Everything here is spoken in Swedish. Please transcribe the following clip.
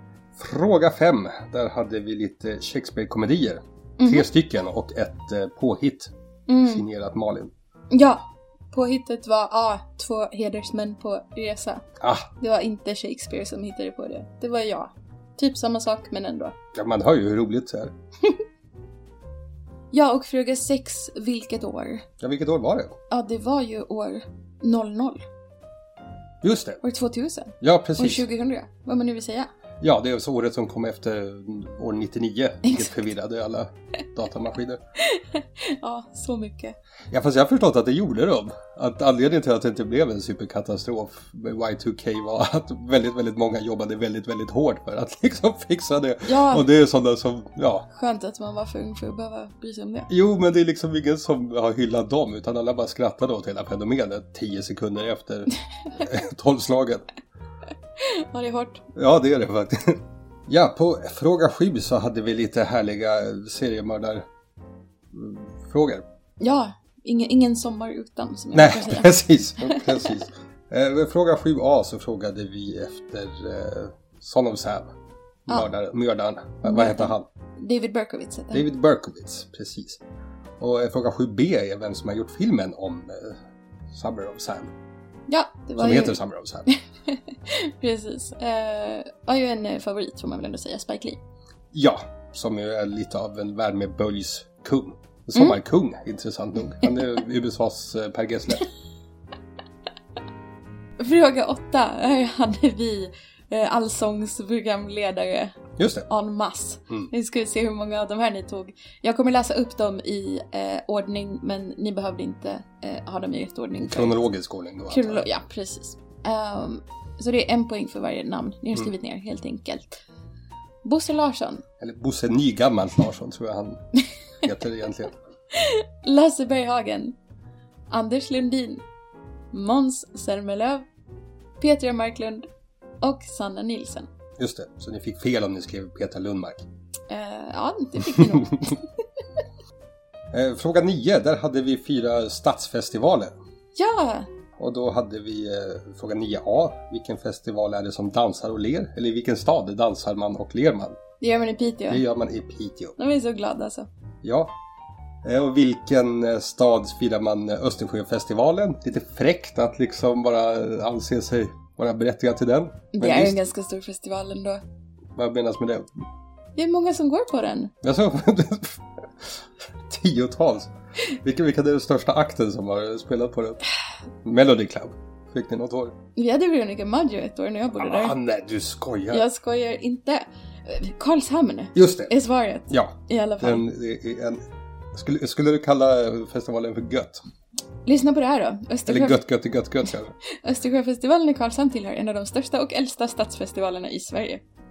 Fråga fem. Där hade vi lite Shakespeare-komedier. Mhm. Tre stycken och ett eh, påhitt Mm. signerat Malin. Ja, påhittet var A. Två hedersmän på resa. Ah, Det var inte Shakespeare som hittade på det. Det var jag. Typ samma sak, men ändå. ja, man hör ju hur roligt det är. Ja, och fråga 6. Vilket år? Ja, vilket år var det? Ja, det var ju år 00. Just det. År 2000. Ja, År precis. 2000. Vad man nu vill säga. Ja, det är så året som kom efter mm, år 99, vilket Exakt. förvirrade alla datamaskiner. Ja, så mycket. Ja, fast jag har förstått att det gjorde de. Att anledningen till att det inte blev en superkatastrof med Y2K var att väldigt, väldigt många jobbade väldigt, väldigt hårt för att liksom fixa det. Ja, Och det är sådana som, ja. skönt att man var för ung för att behöva bry sig om det. Jo, men det är liksom ingen som har hyllat dem, utan alla bara skrattade åt hela fenomenet tio sekunder efter tolvslaget. Ja, det är hårt. Ja, det är det faktiskt. Ja, på fråga sju så hade vi lite härliga seriemördarfrågor. Ja, ingen, ingen sommar utan som jag Nej, brukar säga. precis. precis. Eh, med fråga 7a så frågade vi efter eh, Son of Sam. Ja. Mördaren. mördaren. Va- Vad Mördaren. heter han? David Berkowitz heter han. David Berkowitz. Precis. Och eh, fråga 7b är vem som har gjort filmen om eh, Summer of Sam. Ja, det var Som ju... heter Summer of Sam. Precis. Eh, var ju en eh, favorit får man väl ändå säga, Spike Lee. ja, som ju är lite av en värmeböljs kung. En sommarkung, intressant nog. Han är USAs eh, Per Gessle. Fråga åtta. Här hade vi eh, allsångsprogramledare Just det. en masse. Mm. Nu ska vi se hur många av de här ni tog. Jag kommer läsa upp dem i eh, ordning, men ni behövde inte eh, ha dem i rätt I ordning. kronologisk ordning då. antar jag. Kronolo- ja, precis. Ehm, så det är en poäng för varje namn. Ni har skrivit ner, helt enkelt. Bosse Larsson, Eller Bosse Nygammalt Larsson tror jag han heter egentligen. Lasse Berghagen, Anders Lundin, Måns Zelmerlöw, Petra Marklund och Sanna Nilsen. Just det, så ni fick fel om ni skrev Peter Lundmark. Eh, ja, det fick ni nog. Eh, Fråga 9, där hade vi fyra stadsfestivaler. Ja! Och då hade vi eh, fråga 9a, vilken festival är det som dansar och ler? Eller i vilken stad dansar man och ler man? Det gör man i Piteå. Det gör man i Piteå. De är så glada alltså. Ja. Eh, Och vilken eh, stad firar man eh, Östersjöfestivalen? Lite fräckt att liksom bara eh, anse sig vara berättigad till den. Men Det är en visst, ganska stor festival ändå. vad menas med det? Det är många som går på den. Alltså, tiotals. Vilken, vilken är den största akten som har spelat på det? Melody Club. Fick ni något år? Vi hade Veronica Maggio ett år när jag bodde Ah, där. nej, du skojar. Jag skojar inte. Eh, Karlshamn Just det. är svaret Ja, i alla fall. den är en... Skulle, skulle du kalla eh, festivalen för gött? Lyssna på det här då. Östersjö... Eller gött, gött, gött, gött kanske? Östersjöfestivalen i Karlshamn tillhör en av de största och äldsta stadsfestivalerna i Sverige.